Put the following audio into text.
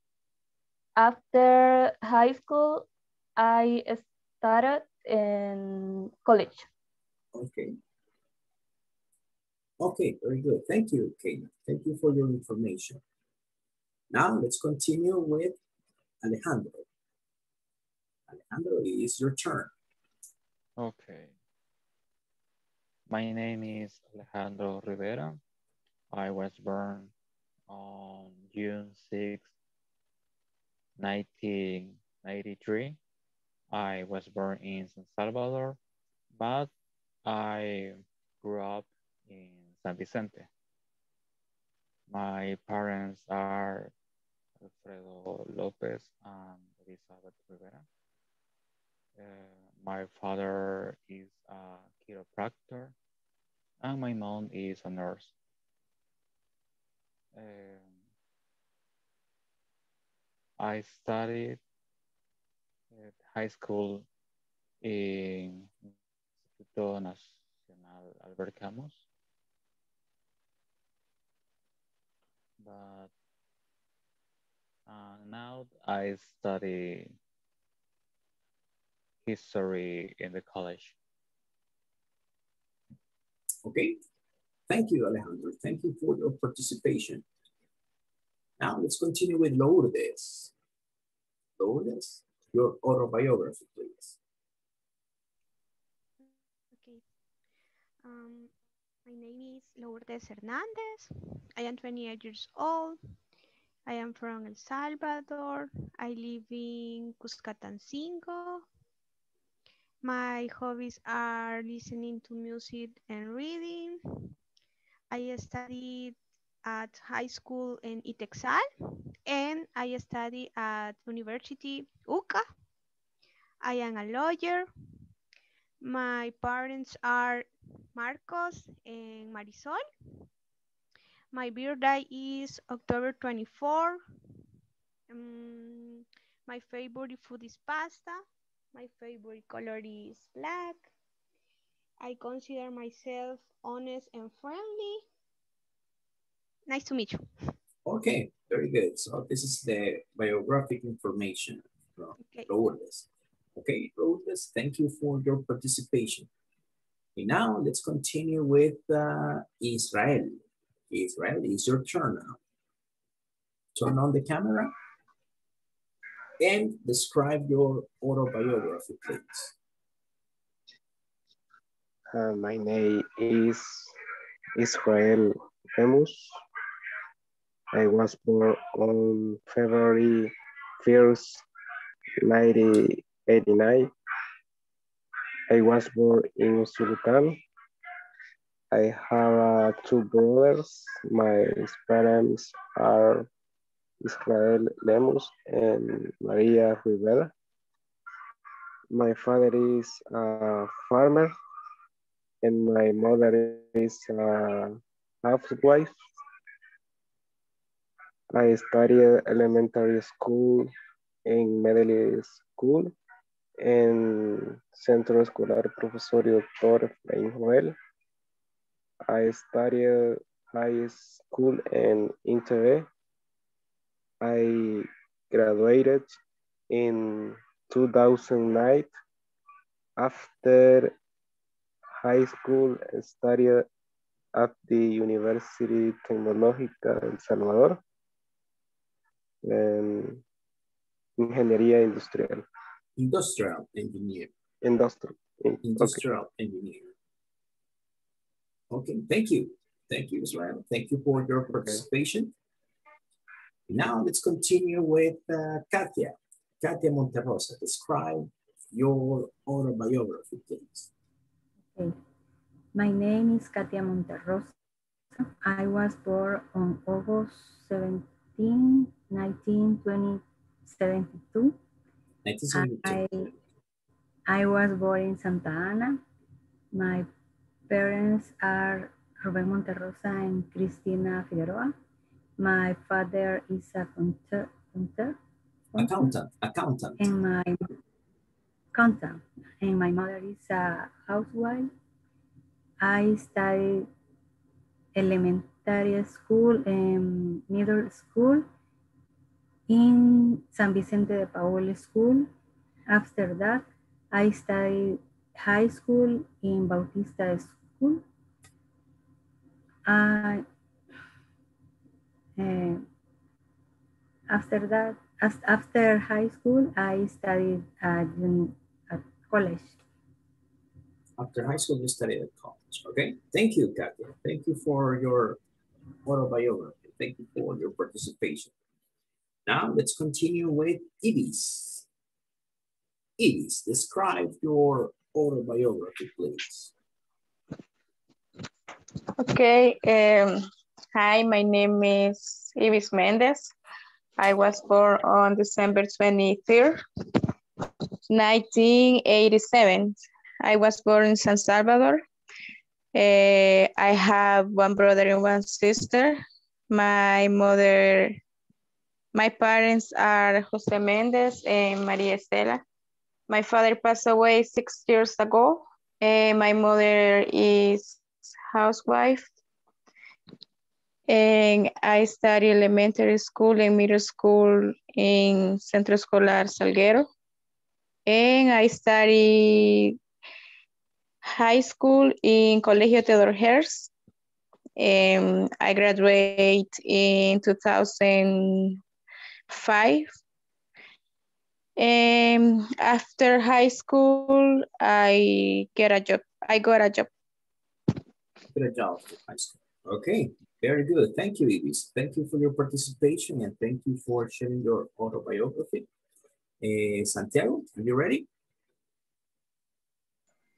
After high school, I started in college. Okay. Okay, very good. Thank you, Kate. Thank you for your information. Now let's continue with Alejandro. Alejandro, it is your turn. Okay. My name is Alejandro Rivera. I was born on June 6, 1993. I was born in San Salvador, but I grew up in San Vicente. My parents are Alfredo Lopez and Elizabeth Rivera. Uh, my father is a chiropractor and my mom is a nurse. Um, I studied at high school in Instituto Nacional Albert Camus. But uh, now I study history in the college. Okay, thank you, Alejandro. Thank you for your participation. Now let's continue with Lourdes. Lourdes, your autobiography, please. Okay. Um, my name is Lourdes Hernandez. I am 28 years old. I am from El Salvador. I live in Cuscatancingo. My hobbies are listening to music and reading. I studied at high school in Itexal and I study at University UCA. I am a lawyer. My parents are Marcos and Marisol. My birthday is October 24. Um, my favorite food is pasta. My favorite color is black. I consider myself honest and friendly. Nice to meet you. Okay, very good. So this is the biographic information from okay. Okay, Lourdes, thank you for your participation. Okay, now let's continue with uh, Israel. Israel, it's your turn now. Turn on the camera and describe your autobiography, please. Uh, my name is Israel Lemus. I was born on February 1st, 1989. I was born in Sultan. I have uh, two brothers. My parents are Israel Lemus and Maria Rivera. My father is a farmer and my mother is a housewife. I studied elementary school in middle school en Centro Escolar Profesor Dr. Efraín Joel. I studied high school in Inter I graduated in 2009. After high school, I studied at the University Tecnológica El Salvador en Ingeniería Industrial. Industrial Engineer. Industrial. Industrial okay. Engineer. Okay, thank you. Thank you, Israel. Thank you for your participation. Now let's continue with uh, Katia. Katia Monterrosa, describe your autobiography, please. Okay. My name is Katia Monterrosa. I was born on August 17, 1972. 1972. I, I was born in Santa Ana. My parents are Ruben Monterrosa and Cristina Figueroa. My father is a counter, Accountant, accountant. and my accountant, and my mother is a housewife. I studied elementary school and middle school in San Vicente de Paul School. After that, I studied high school in Bautista School. I, uh, after that, as, after high school, I studied at, at college. After high school, you studied at college. Okay. Thank you, Katia. Thank you for your autobiography. Thank you for your participation. Now let's continue with Ibis. Ibis, describe your autobiography, please. Okay. Um, hi, my name is Ibis Mendez. I was born on December 23rd, 1987. I was born in San Salvador. Uh, I have one brother and one sister. My mother, my parents are Jose Mendez and Maria Estela. My father passed away six years ago. And my mother is housewife. And I study elementary school and middle school in Centro Escolar Salguero. And I study high school in Colegio Theodore Herzl. And I graduate in 2005. And after high school, I get a job. I got a job. Good job, high school. Okay, very good. Thank you, Ibis. Thank you for your participation and thank you for sharing your autobiography. Eh, Santiago, are you ready?